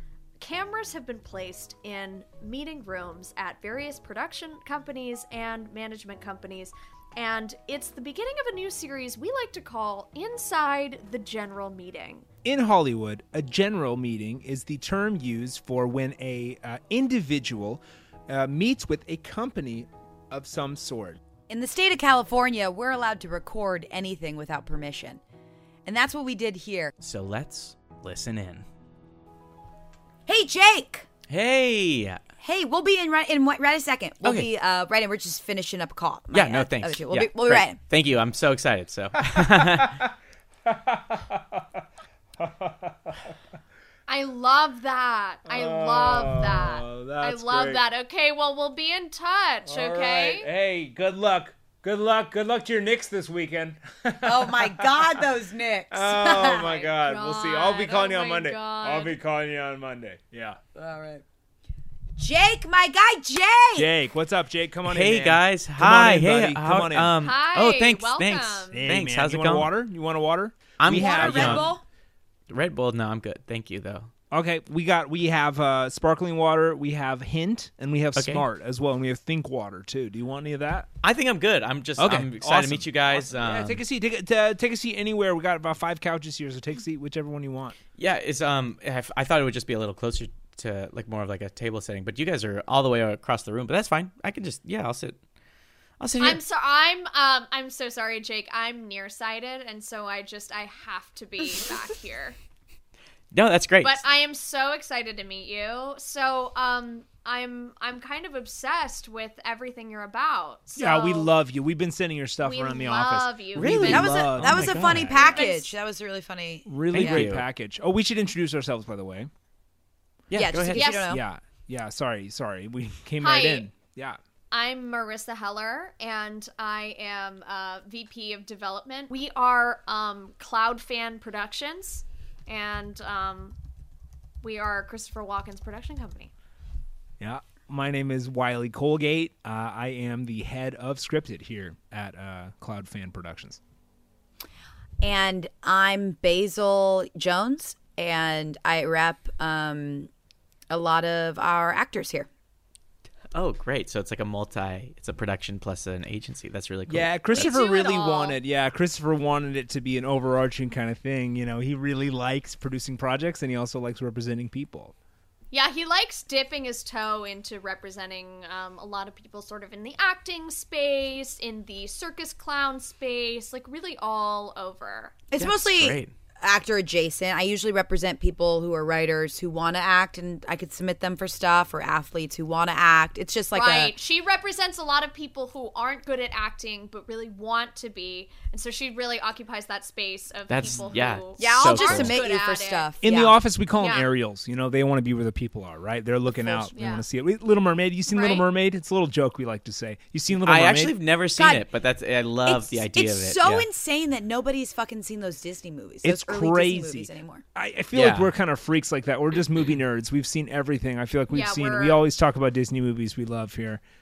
cameras have been placed in meeting rooms at various production companies and management companies. And it's the beginning of a new series we like to call Inside the General Meeting. In Hollywood, a general meeting is the term used for when a uh, individual uh, meets with a company of some sort. In the state of California, we're allowed to record anything without permission. And that's what we did here. So let's listen in. Hey, Jake! Hey! Hey, we'll be in right in what- right a second. We'll Okay. be uh, right in. We're just finishing up a call. My, yeah, no uh, thanks. other shit. We'll, Yeah, be, we'll be great. right in. Thank you. I'm so excited. So I love that. I love that. Oh, that's I love great. that. Okay, well, we'll be in touch, okay? Hey, good luck. Good luck. Good luck to your Knicks this weekend. Oh my God, those Knicks. Uh, Oh my God. We'll see. I'll be God. calling Oh you on my Monday. God. I'll be calling you on Monday. Yeah. All right. Jake, my guy, Jake! Jake, what's up, Jake? Come on in. hey man. guys, Come hi, on in, hey, buddy. how- Come on in. um, Hi, oh thanks, welcome. thanks, Hey, thanks. man, How's you it want going? a water? You want a water? I'm We Water, have, Red um, Bull? Red Bull. No, I'm good. Thank you though. Okay, we got we have uh, sparkling water, we have hint, and we have Okay. smart as well, and we have think water too. Do you want any of that? I think I'm good. I'm just I'm excited to awesome. meet you guys. Awesome. yeah, Um, take a seat. Take a, uh, take a seat anywhere. We got about five couches here, so take a seat, whichever one you want. yeah, it's um I f- I thought it would just be a little closer to like more of like a table setting, but you guys are all the way across the room, but that's fine. I can just yeah, I'll sit. I'll sit here. I'm so I'm um I'm so sorry, Jake. I'm nearsighted, and so I just I have to be back here. no, that's great. But I am so excited to meet you. So um I'm I'm kind of obsessed with everything you're about. So yeah, we love you. We've been sending your stuff we around the love office. you. Really? We've been- That was Love. a, Oh that was my a funny God. package. That was a really funny. Really Thank great you. package. Oh, we should introduce ourselves, by the way. yeah, Yeah, go just in ahead. case Yes. you don't know. Yeah, yeah. Sorry, sorry. We came Hi. right in. Yeah. I'm Marissa Heller, and I am uh, VP of Development. We are um, Cloud Fan Productions, and um, we are Christopher Walken's production company. Yeah. My name is Wiley Colgate. Uh, I am the head of scripted here at uh, Cloud Fan Productions. and I'm Basil Jones, and I rep um, a lot of our actors here. Oh, great. So it's like a multi it's a production plus an agency. That's really cool. Yeah, Christopher do it really all. wanted. Yeah, Christopher wanted it to be an overarching kind of thing. You know, he really likes producing projects, and he also likes representing people. Yeah, he likes dipping his toe into representing um, a lot of people sort of in the acting space, in the circus clown space, like really all over. It's That's mostly great. actor adjacent. I usually represent people who are writers who want to act, and I could submit them for stuff, or athletes who want to act. It's just like right. She represents a lot of people who aren't good at acting but really want to be. And so she really occupies that space of That's- people yeah. who a yeah. I'll So just cool. aren't submit good you at for it. stuff In the Yeah. office, we call Yeah. them aerials. You know, they want to be where the people are, right? They're looking out. They yeah. want to see it. We- Little Mermaid. You seen Little Right. Mermaid? It's a little joke we like to say. You seen Little I Mermaid? actually have never seen God, it, but that's I love it's, the idea it's of it. so yeah. insane that nobody's fucking seen those Disney movies. it's those early crazy. Disney movies anymore. I, I feel like Yeah. we're kind of freaks like that. We're just movie nerds. We've seen everything. I feel like we've Yeah, seen. we're- We always talk about Disney movies we love here.